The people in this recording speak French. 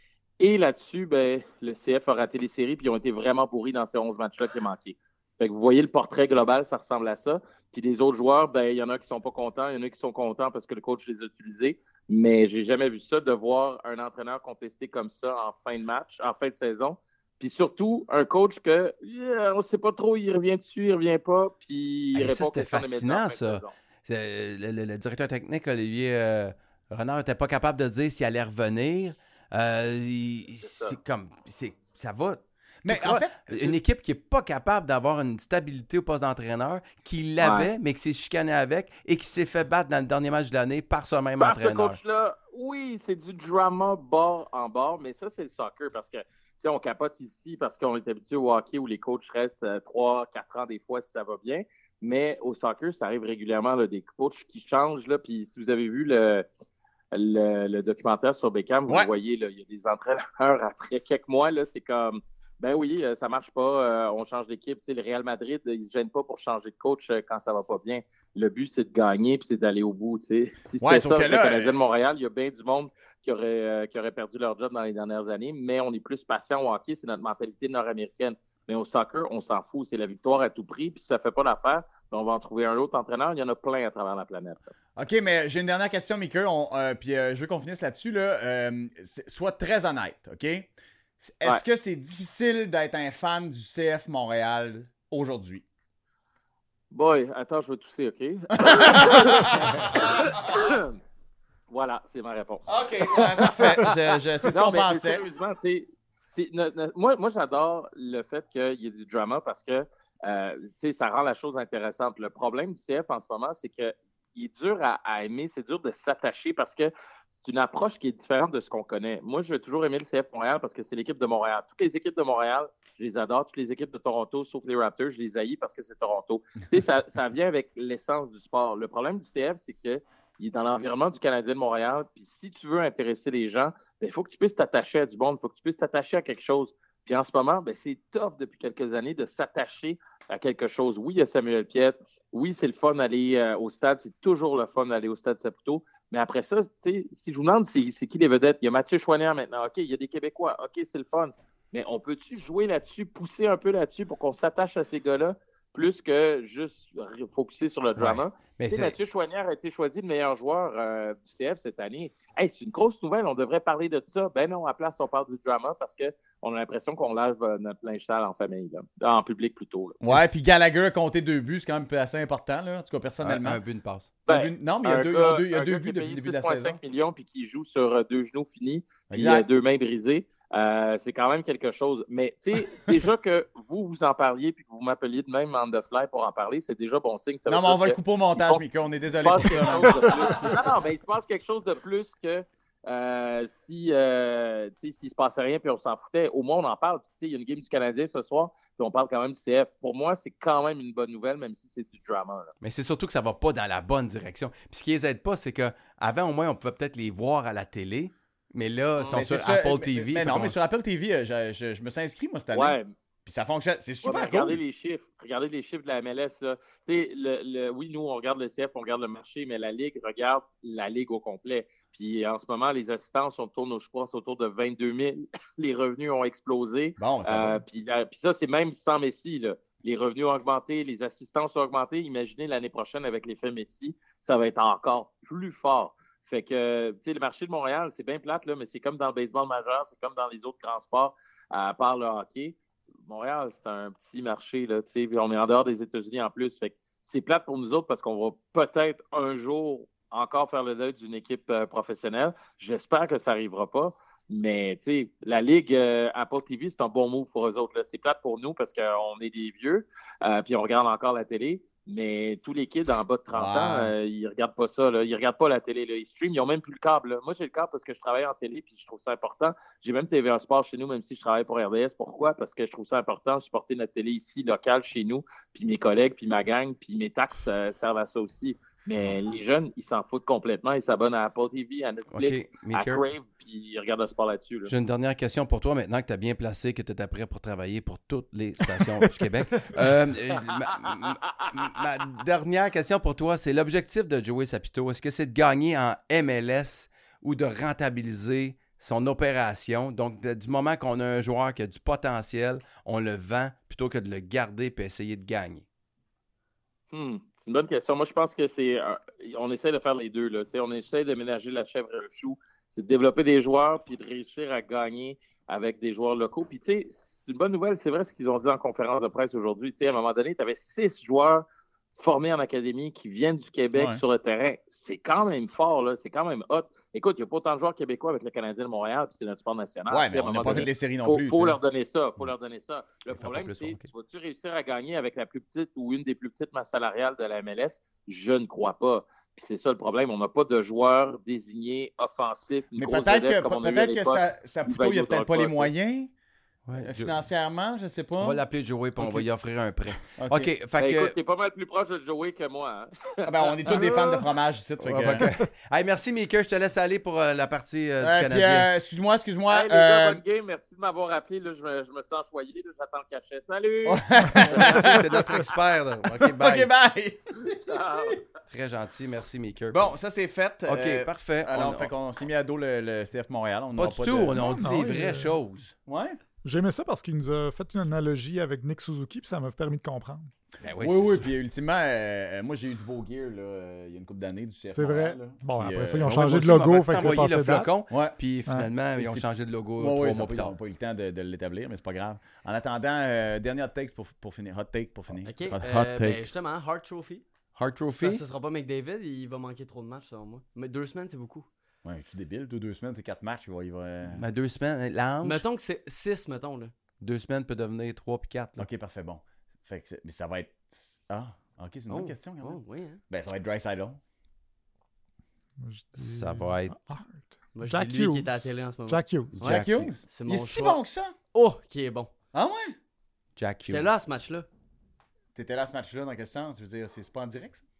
Et là-dessus, ben, le CF a raté les séries, puis ils ont été vraiment pourris dans ces 11 matchs-là qui ont manqué. Fait que vous voyez le portrait global, ça ressemble à ça. Puis les autres joueurs, ben, il y en a qui sont pas contents, il y en a qui sont contents parce que le coach les a utilisés. Mais j'ai jamais vu ça de voir un entraîneur contesté comme ça en fin de match, en fin de saison. Puis surtout, un coach que yeah, on ne sait pas trop, il revient dessus, il revient pas, puis il Hey, ça, répond aux c'était questions des médias en fascinant, fin de ça. saison. Euh, le, le- le directeur technique, Olivier euh, Renard, n'était pas capable de dire s'il allait revenir. Euh, il- il- C'est ça. c'est comme. c'est- Ça va. Mais tout en croche. fait, euh, Une équipe qui n'est pas capable d'avoir une stabilité au poste d'entraîneur, qui l'avait, mais qui s'est chicané avec et qui s'est fait battre dans le dernier match de l'année par ce même Par ce entraîneur. coach-là, oui, c'est du drama bord en bord, mais ça, c'est le soccer parce que, tu sais, on capote ici parce qu'on est habitué au hockey où les coachs restent 3, 4 ans des fois si ça va bien. Mais au soccer, ça arrive régulièrement, là, des coachs qui changent. Là, puis si vous avez vu le, le, le documentaire sur Beckham, vous Ouais. le voyez, là, il y a des entraîneurs après quelques mois, là, c'est comme. Ben oui, euh, ça marche pas, euh, on change d'équipe. Tu sais, le Real Madrid, euh, ils se gênent pas pour changer de coach euh, quand ça va pas bien. Le but, c'est de gagner puis c'est d'aller au bout. tu sais. Si c'était Ouais, sauf ça que avec là, euh, le Canadien de Montréal, il y a bien du monde qui aurait, euh, qui aurait perdu leur job dans les dernières années, mais on est plus patient au hockey, c'est notre mentalité nord-américaine. Mais au soccer, on s'en fout, c'est la victoire à tout prix, puis si ça fait pas l'affaire, ben on va en trouver un autre entraîneur, il y en a plein à travers la planète. OK, mais j'ai une dernière question, Mika. On, euh, puis euh, je veux qu'on finisse là-dessus. Là, Euh, c'est- sois très honnête, OK? Est-ce Ouais. que c'est difficile d'être un fan du CF Montréal aujourd'hui? Boy, attends, je veux tousser, OK? voilà, c'est ma réponse. OK, parfait. Je- je- c'est ce Non, qu'on mais pensait. Sérieusement, tu sais, c'est- ne- ne- moi, moi j'adore le fait qu'il y ait du drama parce que euh, tu sais, ça rend la chose intéressante. Le problème du CF en ce moment, c'est que il est dur à, à aimer, c'est dur de s'attacher parce que c'est une approche qui est différente de ce qu'on connaît. Moi, je vais toujours aimer le CF Montréal parce que c'est l'équipe de Montréal. Toutes les équipes de Montréal, je les adore. Toutes les équipes de Toronto, sauf les Raptors, je les haïs parce que c'est Toronto. tu sais, ça, ça vient avec l'essence du sport. Le problème du CF, c'est que il est dans l'environnement du Canadien de Montréal. Puis si tu veux intéresser les gens, il faut que tu puisses t'attacher à du monde, il faut que tu puisses t'attacher à quelque chose. Puis en ce moment, ben, c'est tough depuis quelques années de s'attacher à quelque chose. Oui, il y a Samuel Piette. Oui, c'est le fun d'aller euh, au stade. C'est toujours le fun d'aller au stade Saputo. Mais après ça, tu sais, si je vous demande c'est c'est qui les vedettes, il y a Mathieu Chouanière maintenant. OK, il y a des Québécois. OK, c'est le fun. Mais on peut-tu jouer là-dessus, pousser un peu là-dessus pour qu'on s'attache à ces gars-là plus que juste r- focuser sur le drama? Mais Tu sais, c'est. Mathieu Chouanière a été choisi le meilleur joueur euh, du CF cette année. Hey, c'est une grosse nouvelle, on devrait parler de ça. Ben non, à place, on parle du drama parce qu'on a l'impression qu'on lave euh, notre linge sale en famille, là. Ah, en public plutôt. là. Ouais, puis Gallagher a compté deux buts, c'est quand même assez important, là, en tout cas Un, personnellement. un but, une passe. Un but- non, mais il y a Ben, Un deux, gars- il y a deux- il y a un deux gars qui buts depuis est le payé début de la saison. 6,5 millions puis qui joue sur euh, deux genoux finis, puis Exact. euh, deux mains brisées, euh, c'est quand même quelque chose. Mais tu sais, déjà que vous vous en parliez puis que vous m'appeliez de même on the fly pour en parler, c'est déjà bon signe. Ça veut Non, mais dire on va que- le couper au montage, Ils Mika, on est il se désolé pour passe ça. quelque chose de plus. Non, non, mais il se passe quelque chose de plus que euh, si euh, tu sais, s'il se passait rien puis on s'en foutait. Au moins, on en parle. Puis, tu sais, il y a une game du Canadien ce soir, puis on parle quand même du CF. Pour moi, c'est quand même une bonne nouvelle, même si c'est du drama. là. Mais c'est surtout que ça va pas dans la bonne direction. Puis ce qui les aide pas, c'est que avant au moins, on pouvait peut-être les voir à la télé, mais là, ils sont Ah. Mais sur c'est ça, Apple mais- TV. Mais fait non, qu'on- mais sur Apple TV, euh, je, je- je me suis inscrit, moi, cette année. Ouais, Puis ça fonctionne, c'est Ouais, super mais cool. regardez les chiffres. Regardez les chiffres de la MLS. Là. Tu sais, Le, le- oui, nous, on regarde le CF, on regarde le marché, mais la Ligue regarde la Ligue au complet. Puis en ce moment, les assistances, on tourne, au- je pense, autour de 22 000. Les revenus ont explosé. Bon, ça va. Euh, puis, euh, puis ça, c'est même sans Messi. là. Les revenus ont augmenté, les assistances ont augmenté. Imaginez l'année prochaine avec l'effet Messi, ça va être encore plus fort. Fait que, tu sais, le marché de Montréal, c'est bien plate, là, mais c'est comme dans le baseball majeur, c'est comme dans les autres grands sports, à part le hockey. Montréal, c'est un petit marché, là, tu sais, puis on est en dehors des États-Unis en plus. Fait que c'est plate pour nous autres parce qu'on va peut-être un jour encore faire le deuil d'une équipe euh, professionnelle. J'espère que ça n'arrivera pas. Mais tu sais, la Ligue euh, Apple TV, c'est un bon move pour eux autres. là. C'est plate pour nous parce qu'on est des vieux, euh, puis on regarde encore la télé. Mais tous les kids en bas de 30 Ouais. ans, euh, ils regardent pas ça. Là. Ils regardent pas la télé. Là. Ils streament. Ils ont même plus le câble. là. Moi, j'ai le câble parce que je travaille en télé puis je trouve ça important. J'ai même TVA Sport chez nous, même si je travaille pour RDS. Pourquoi? Parce que je trouve ça important de supporter notre télé ici, locale, chez nous. Puis mes collègues, puis ma gang, puis mes taxes euh, servent à ça aussi. Mais Mm-hmm. les jeunes, ils s'en foutent complètement. Ils s'abonnent à Apple TV, à Netflix, OK, à Maker, Crave, puis ils regardent le sport là-dessus. là. j'ai une dernière question pour toi maintenant que tu as bien placé, que tu étais prêt pour travailler pour toutes les stations du Québec. Euh, euh, ma, ma- ma dernière question pour toi, c'est l'objectif de Joey Sapito. Est-ce que c'est de gagner en MLS ou de rentabiliser son opération? Donc, de- du moment qu'on a un joueur qui a du potentiel, on le vend plutôt que de le garder et essayer de gagner. Hmm, c'est une bonne question. Moi, je pense que c'est. euh, on essaie de faire les deux. Là. Tu sais, On essaie de ménager la chèvre et le chou. C'est de développer des joueurs puis de réussir à gagner avec des joueurs locaux. Puis, tu sais, c'est une bonne nouvelle. C'est vrai ce qu'ils ont dit en conférence de presse aujourd'hui. Tu sais, à un moment donné, tu avais six joueurs formés en académie qui viennent du Québec Ouais. sur le terrain. C'est quand même fort. là. C'est quand même hot. Écoute, il n'y a pas autant de joueurs québécois avec le Canadien de Montréal puis c'est notre sport national. ouais, Tu sais, mais à un on n'a moment pas donné, fait les séries non faut, plus. faut tu sais. Mm. leur donner ça, faut leur donner ça. Le Ils font pas problème, plus, c'est, ok. tu vas-tu réussir à gagner avec la plus petite ou une des plus petites masses salariales de la MLS? Je ne crois pas. Puis c'est ça le problème, on n'a pas de joueurs désignés offensifs, une Mais grosse peut-être vedette que, comme on a eu à peut-être que l'époque. ça, ça Une plutôt, il n'y a Bagno peut-être pas les Tanka, moyens Ouais, euh, Jo- financièrement, je sais pas. on va l'appeler Joey puis on Ok. va lui offrir un prêt. OK. OK, fait Ben, que. Écoute, t'es pas mal plus proche de Joey que moi. hein. Ah ben, on est tous des fans de fromage ici. fait Ouais, que- fait que- Hey, merci, Mika. Je te laisse aller pour euh, la partie euh, Ouais, du puis, Canadien. euh, excuse-moi, excuse-moi. Hey, les gars, euh, bonne game, merci de m'avoir appelé. là, je, me, je me sens choyé, là, j'attends le cachet. Salut! Merci, t'es notre expert. là. OK, bye. OK, bye. Ciao. Très gentil. Merci, Mika. Bon, ça, c'est fait. OK, euh, parfait. Alors, On- fait qu'on s'est mis à dos le, le CF Montréal. On pas n'aura du tout. On de- on Non, dit non, les il, vraies euh, choses. Ouais. J'aimais ça parce qu'il nous a fait une analogie avec Nick Suzuki, puis ça m'a permis de comprendre. Ben Oui, c'est oui, ça. puis ultimement, euh, euh, moi j'ai eu du beau gear là, euh, il y a une couple d'années du CF. C'est vrai. Montréal, là. Bon, Puis, après ça, euh, ils ont Ouais, changé moi de aussi, on logo, m'avait fait que c'est envoyé passé le date. flocon. Ouais. Puis finalement, ils ont C'est- changé de logo Ouais, ouais, trois ils mois n'ont plus pas, tard. ils ont pas eu le temps de, de l'établir, mais c'est pas grave. En attendant, euh, dernière texte pour, pour finir. Hot take pour finir. Ok, hot, hot euh, ben, take. justement, Hart Trophy. Hard Ça, Trophy? ce sera pas McDavid, il va manquer trop de matchs selon moi. Mais deux semaines, c'est beaucoup. Ouais, tu débile, toi, deux semaines, c'est quatre matchs, il va. Il va... Mais deux semaines, la hanche, Mettons que c'est 6, mettons, là. deux semaines peut devenir trois puis quatre. là. Ok, parfait, bon. Fait que c'est- mais ça va être. Ah, ok, c'est une Oh, bonne question quand même. Oh, oui, hein. Ben, ça va être Dry Side Moi, je dis- Ça va être- Hart. Moi, je Jack dis lui qui Hughes. est à la télé en ce moment. Jack Hughes. Ouais. Jack Jack Hughes. C'est Il mon est si choix. bon que ça. Oh, qui est bon. Ah ouais? Jack J'étais Hughes. là à ce match-là. T'étais là à ce match-là, dans quel sens? Je veux dire, c'est c'est pas en direct, ça?